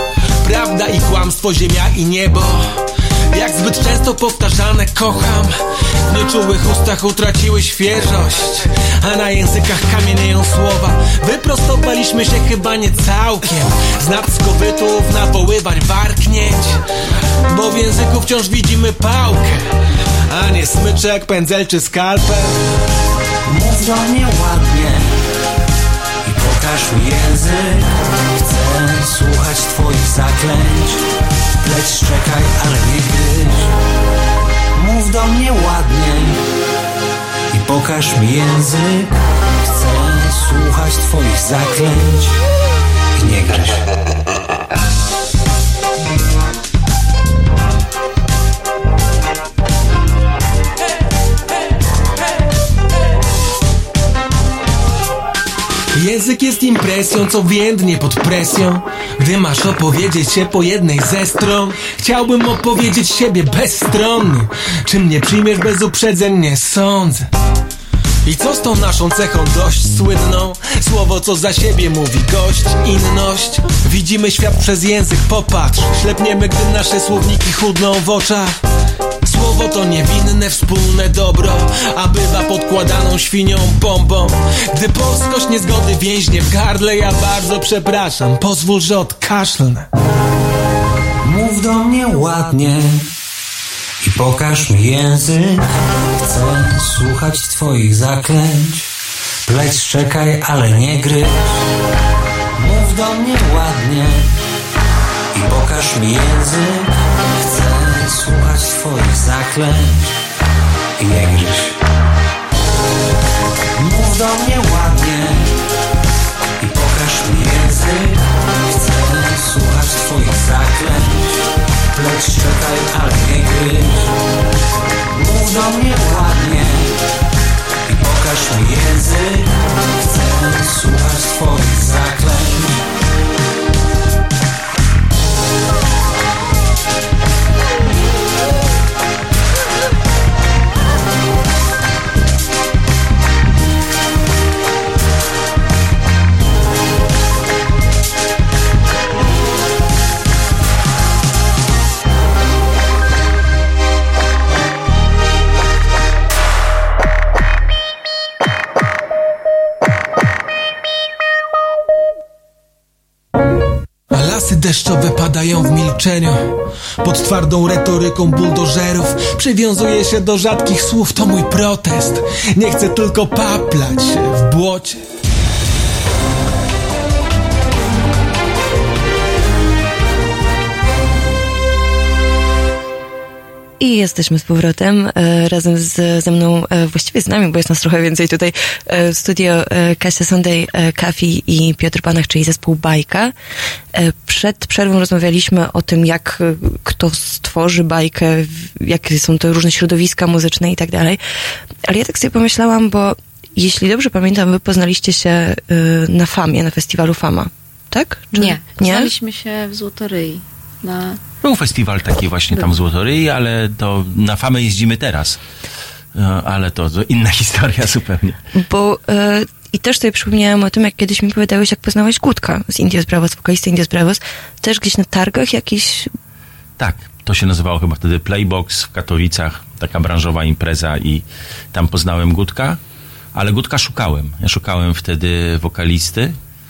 Prawda i kłamstwo, ziemia i niebo jak zbyt często powtarzane kocham. W nieczułych ustach utraciły świeżość A na językach kamienieją słowa. Wyprostowaliśmy się chyba nie całkiem. Z nadskowytów nawoływań warknięć Bo w języku wciąż widzimy pałkę A nie smyczek, pędzel czy skalpel. Mów do mnie ładnie i pokaż mi język. Chcę słuchać twoich zaklęć. Leć czekaj, ale nie mnie ładnie i pokaż mi język. Chcę słuchać twoich zaklęć i nie gryź. Język jest impresją, co więdnie pod presją. Gdy masz opowiedzieć się po jednej ze stron Chciałbym opowiedzieć siebie bezstronnie Czy mnie przyjmiesz bez uprzedzeń? Nie sądzę. I co z tą naszą cechą dość słynną? Słowo co za siebie mówi gość, inność. Widzimy świat przez język, popatrz. Ślepniemy, gdy nasze słowniki chudną w oczach Słowo to niewinne wspólne dobro A bywa podkładaną świnią bombą Gdy polskość niezgody więźnie w gardle Ja bardzo przepraszam, pozwól, że odkaszlnę Mów do mnie ładnie i pokaż mi język. Chcę słuchać twoich zaklęć. Pleć czekaj, ale nie gryź. Mów do mnie ładnie i pokaż mi język. Twoich zaklęć i nie gryź. Mów do mnie ładnie i pokaż mi język. Chcę słuchać twoich zaklęć. Pleć czekaj, ale nie gryź. Mów do mnie ładnie i pokaż mi język. Chcę słuchać twoich zaklęć. Deszczowe padają w milczeniu. Pod twardą retoryką buldożerów Przywiązuję się do rzadkich słów, to mój protest. Nie chcę tylko paplać w błocie I jesteśmy z powrotem e, razem z, ze mną, e, właściwie z nami, bo jest nas trochę więcej tutaj e, w studio Kasia Sunday, Kafi i Piotr Panach, czyli zespół Bajka. Przed przerwą rozmawialiśmy o tym, jak kto stworzy bajkę, jakie są to różne środowiska muzyczne i tak dalej. Ale ja tak sobie pomyślałam, bo jeśli dobrze pamiętam, wy poznaliście się na Famie, na festiwalu Fama, tak? Czy- Nie, Nie? poznaliśmy się w Złotoryi. Na... Był festiwal taki właśnie tam Złotoryi, ale to na famę jeździmy teraz. E, Ale to, inna historia zupełnie. Bo e, i też sobie przypomniałam o tym, jak kiedyś mi powiedziałeś, jak poznałeś Gutka z Indios Bravos, wokalisty Indios Bravos. Też gdzieś na targach jakiś... Tak, to się nazywało chyba wtedy Playbox w Katowicach, taka branżowa impreza i tam poznałem Gutka, ale Gutka szukałem. Ja szukałem wtedy wokalisty,